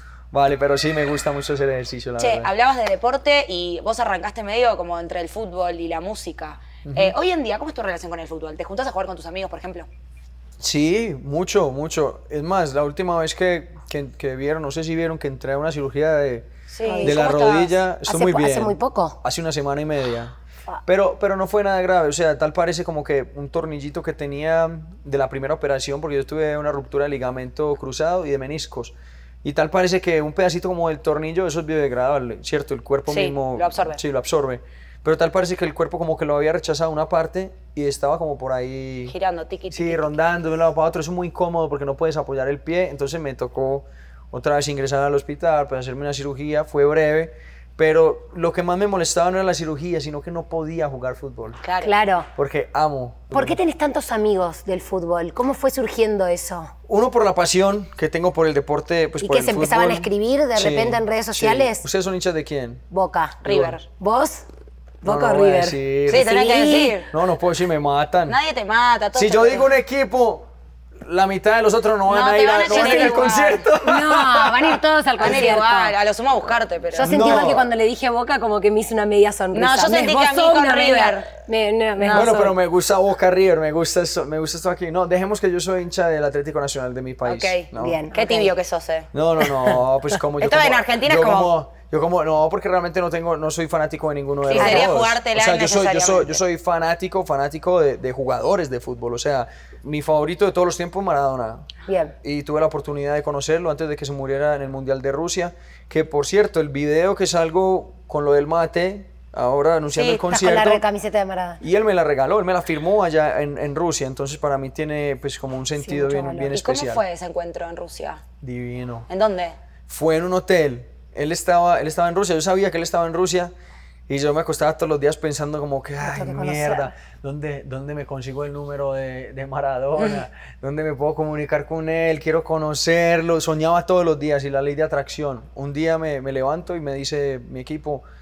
Vale, pero sí me gusta mucho hacer ejercicio, la Che, verdad. hablabas de deporte y vos arrancaste medio como entre el fútbol y la música. Eh, hoy en día, ¿cómo es tu relación con el fútbol? ¿Te juntas a jugar con tus amigos, por ejemplo? Sí, mucho, mucho. Es más, la última vez que, que- que vieron, no sé si vieron que entré a una cirugía de, Sí, de la ¿cómo estás? rodilla. Estoy Hace muy po- bien. hace muy poco. Hace una semana y media. Pero, pero no fue nada grave, o sea, tal parece como que un tornillito que tenía de la primera operación, porque yo tuve una ruptura de ligamento cruzado y de meniscos. Y tal parece que un pedacito como del tornillo, eso es biodegradable, ¿cierto? El cuerpo Sí, mismo. lo absorbe. Sí, lo absorbe. Pero tal parece que el cuerpo como que lo había rechazado una parte y estaba como por ahí. Girando, tiqui, tiqui, Sí, tiqui. rondando de un lado para otro. Eso es muy incómodo porque no puedes apoyar el pie. Entonces me tocó otra vez ingresar al hospital para hacerme una cirugía. Fue breve. Pero lo que más me molestaba no era la cirugía, sino que no podía jugar fútbol. Claro. Claro. Porque amo. ¿Por qué tenés tantos amigos del fútbol? ¿Cómo fue surgiendo eso? Uno por la pasión que tengo por el deporte, pues ¿Y por que el se empezaban a fútbol. escribir de repente en redes sociales? ¿Ustedes son hinchas de quién? Boca. River. ¿Vos? No Boca lo o voy a River. decir. Sí, tenés que Sí. decir. No, no puedo decir, me matan. Nadie te mata. todos si te yo quieren. digo un equipo, la mitad de los otros no van No, a te ir, van a a- no van a ir querer al igual. concierto. No, van a ir todos al Van a ir concierto. igual, a lo sumo a buscarte, pero. Yo sentí No. igual que cuando le dije Boca como que me hizo una media sonrisa. No, yo Me sentí que a mí esbozó con una media- River. me- no, me Bueno, esbozó. pero me gusta Boca River, me gusta esto, me gusta esto aquí. No, dejemos que yo soy hincha del Atlético Nacional de mi país. Ok, no. bien. Qué Ok. tibio que sos, eh. No, no, no, pues como yo Esto como, en Argentina yo es como- yo como no, porque realmente no tengo no soy fanático de ninguno de Sí, los sería dos. jugártela o sea, yo soy yo soy yo innecesariamente. soy fanático, fanático de, de jugadores de fútbol, o sea, mi favorito de todos los tiempos Maradona. Bien. Y tuve la oportunidad de conocerlo antes de que se muriera en el Mundial de Rusia, que por cierto, el video que salgo con lo del mate ahora anunciando Sí, el estás Estás con concierto. la re- camiseta de Maradona. Y él me la regaló, él me la firmó allá en, en Rusia, entonces para mí tiene pues como un sentido mucho bien, valor. bien ¿Y cómo especial. fue ese encuentro en Rusia? Divino. ¿En dónde? Fue en un hotel, él estaba, él estaba en Rusia, yo sabía que él estaba en Rusia y yo me acostaba todos los días pensando como que, ay, tengo que mierda, ¿dónde, ¿dónde me consigo el número de, de Maradona? ¿Dónde me puedo comunicar con él? Quiero conocerlo. Soñaba todos los días y la ley de atracción. Un día me, me levanto y me dice mi equipo